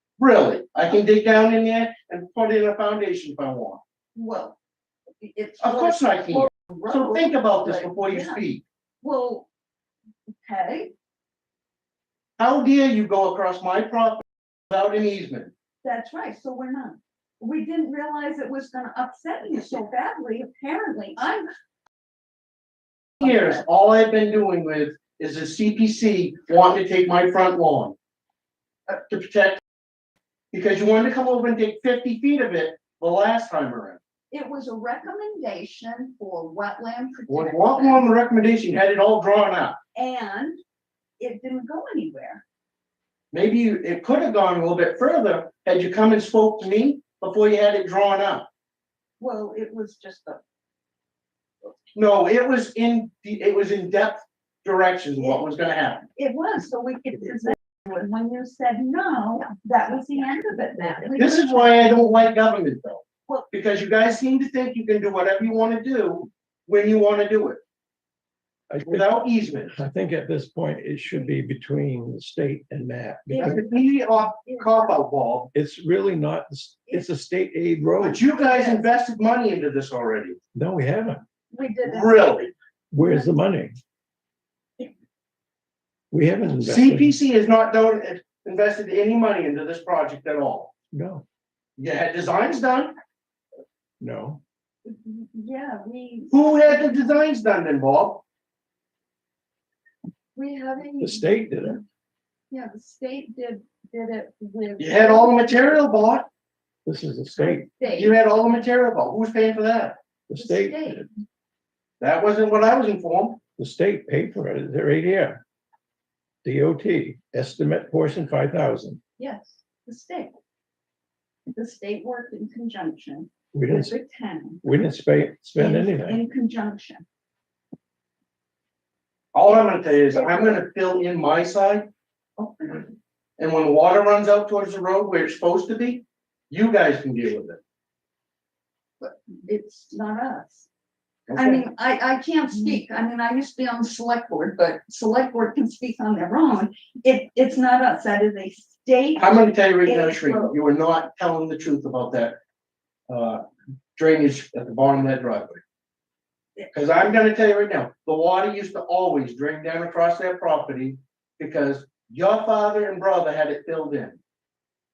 Really? I can dig down in there and put in a foundation if I want. well, it's. Of course I can. So road. think about this before you Yeah. speak. Well, okay, How dare you go across my property without an easement? that's right, so we're not, we didn't realize it was gonna upset you so badly, apparently, I'm. Years, all I've been doing with is the CPC wanting to take my front lawn uh, to protect. Because you wanted to come over and take fifty feet of it the last time around. It was a recommendation for wetland protection. Well, Walk along the recommendation, had it all drawn out. And it didn't go anywhere. Maybe you- it could have gone a little bit further had you come and spoke to me before you had it drawn up. Well, it was just a, No, it was in, the- it was in depth directions what was gonna happen. it was, so we could, and when you said no, that was the end of it then. We This is just- why I don't like government though. Well- Because you guys seem to think you can do whatever you wanna do when you wanna do it, I think, without easement. I think at this point, it should be between the state and MAP. Yeah. That's because an easy off, cop out ball, It's really not, it's a state aid road. but you guys invested money into this already, No, we haven't. We did it. really. Where's the money? We haven't invested, CPC has not done, invested any money into this project at all. no, You had designs done, no. Yeah, we, who had the designs done then, Bob? we haven't, The state did it. yeah, the state did, did it with. You had all the material bought, This is the state, you State, had all the material bought, who's paying for that? the The state, state. did it. That wasn't what I was informed, the state paid for it. They're right here. DOT estimate portion five thousand. yes, the state. The state worked in conjunction We with didn't, the town. we didn't spa- spend in- anything. In conjunction, all I'm gonna tell you is, I'm gonna fill in my side, oh, and when the water runs out towards the road where it's supposed to be, you guys can deal with it. it's not us. I mean, I, I can't speak. I mean, I used to be on the select board, but select board can speak on their own. It, it's not us. That is a state. I'm gonna tell you right now, It's Shereen, broke. you are not telling the truth about that uh, drainage at the bottom of that driveway. Yeah. Cause I'm gonna tell you right now, the water used to always drain down across that property because your father and brother had it filled in.